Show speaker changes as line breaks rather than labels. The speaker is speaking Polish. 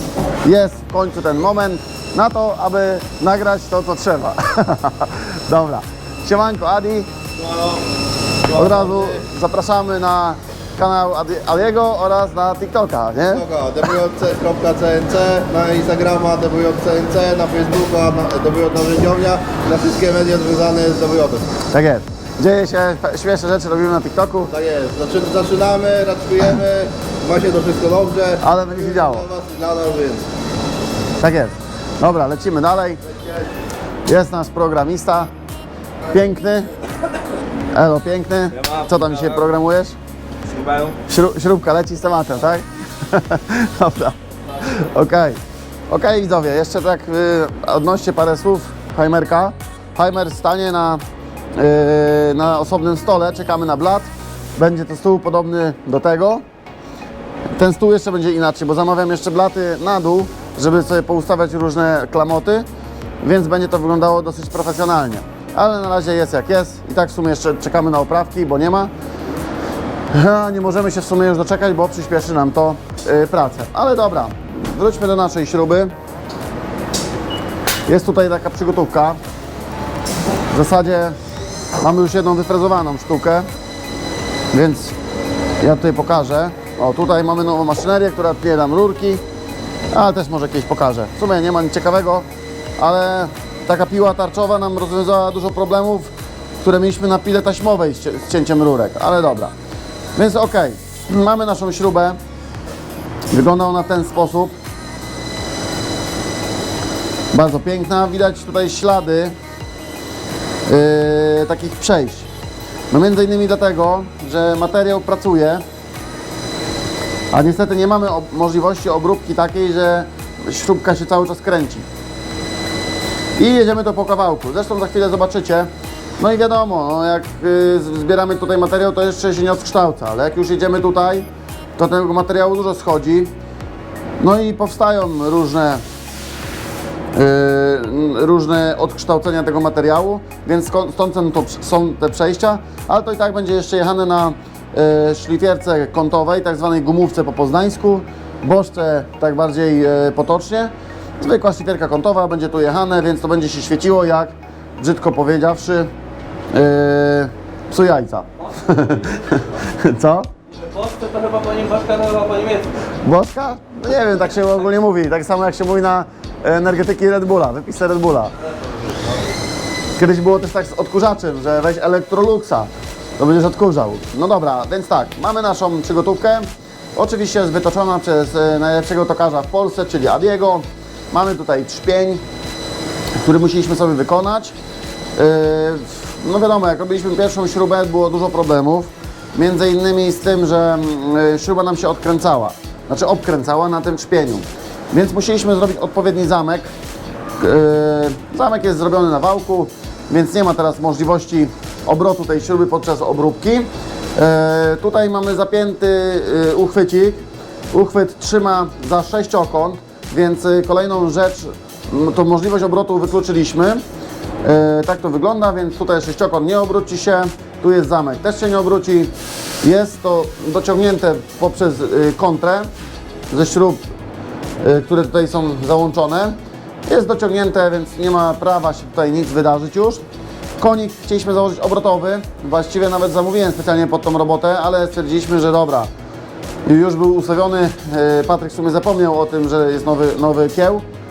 jest w końcu ten moment na to, aby nagrać to co trzeba. Dobra, siemanko Adi. Od razu zapraszamy na kanał Adi- Adiego oraz na TikToka, nie?
Droga, dwj.cnc, na Instagrama dwj.cnc, na Facebooka na dwj narzędziownia, na wszystkie media związane z dwj
Tak jest. Dzieje się, fe- śmieszne rzeczy robimy na TikToku,
Tak jest, Zaczy, zaczynamy, raczkujemy, ma się to wszystko dobrze.
ale będzie się działo.
Dla Was i dla nas, więc
Tak jest. Dobra, lecimy dalej. Jest nasz programista. Piękny. Elo, piękny. Co tam dzisiaj programujesz?
Śrubają.
Śru śrubka leci z tematem, tak? Dobra. Okej. Okej widzowie, jeszcze tak y, odnośnie parę słów Heimerka. Heimer stanie na, y, na osobnym stole, czekamy na blat. Będzie to stół podobny do tego. Ten stół jeszcze będzie inaczej, bo zamawiam jeszcze blaty na dół, żeby sobie poustawiać różne klamoty, więc będzie to wyglądało dosyć profesjonalnie. Ale na razie jest jak jest i tak w sumie jeszcze czekamy na oprawki, bo nie ma. Nie możemy się w sumie już doczekać, bo przyspieszy nam to y, pracę. Ale dobra, wróćmy do naszej śruby. Jest tutaj taka przygotówka. W zasadzie mamy już jedną wyfrezowaną sztukę, więc ja tutaj pokażę. O, tutaj mamy nową maszynerię, która tnie nam rurki, ale też może kiedyś pokażę. W sumie nie ma nic ciekawego, ale taka piła tarczowa nam rozwiązała dużo problemów, które mieliśmy na pile taśmowej z cięciem rurek, ale dobra. Więc ok, mamy naszą śrubę. Wygląda ona w ten sposób. Bardzo piękna. Widać tutaj ślady yy, takich przejść. No między innymi dlatego, że materiał pracuje, a niestety nie mamy ob- możliwości obróbki takiej, że śrubka się cały czas kręci. I jedziemy to po kawałku. Zresztą za chwilę zobaczycie. No i wiadomo, no jak y, zbieramy tutaj materiał, to jeszcze się nie odkształca, ale jak już jedziemy tutaj, to tego materiału dużo schodzi. No i powstają różne yy, różne odkształcenia tego materiału, więc stąd są, to, są te przejścia, ale to i tak będzie jeszcze jechane na yy, szlifierce kątowej, tak zwanej gumówce po poznańsku, bożce tak bardziej potocznie. Zwykła szlifierka kątowa, będzie tu jechane, więc to będzie się świeciło jak, brzydko powiedziawszy, yy, psu jajca. Co?
Polsce to chyba po nim Bożka, to chyba po niemiecku.
Boska? No nie wiem, tak się ogólnie mówi. Tak samo jak się mówi na energetyki Red Bulla, wypisy Red Bulla. Kiedyś było też tak z odkurzaczem, że weź Electroluxa, to będziesz odkurzał. No dobra, więc tak, mamy naszą przygotówkę. Oczywiście jest wytoczona przez e, najlepszego tokarza w Polsce, czyli Adiego. Mamy tutaj trzpień, który musieliśmy sobie wykonać. Yy, No wiadomo, jak robiliśmy pierwszą śrubę, było dużo problemów. Między innymi z tym, że mm, śruba nam się odkręcała, znaczy obkręcała na tym trzpieniu. Więc musieliśmy zrobić odpowiedni zamek. Yy, Zamek jest zrobiony na wałku, więc nie ma teraz możliwości obrotu tej śruby podczas obróbki. Yy, Tutaj mamy zapięty uchwycik. Uchwyt trzyma za sześciokąt, więc kolejną rzecz, no to możliwość obrotu wykluczyliśmy. E, tak to wygląda, więc tutaj sześciokąt nie obróci się, tu jest zamek, też się nie obróci. Jest to dociągnięte poprzez y, kontrę ze śrub, y, które tutaj są załączone. Jest dociągnięte, więc nie ma prawa się tutaj nic wydarzyć już. Konik chcieliśmy założyć obrotowy, właściwie nawet zamówiłem specjalnie pod tą robotę, ale stwierdziliśmy, że dobra, już był ustawiony, e, Patryk w sumie zapomniał o tym, że jest nowy, nowy kieł,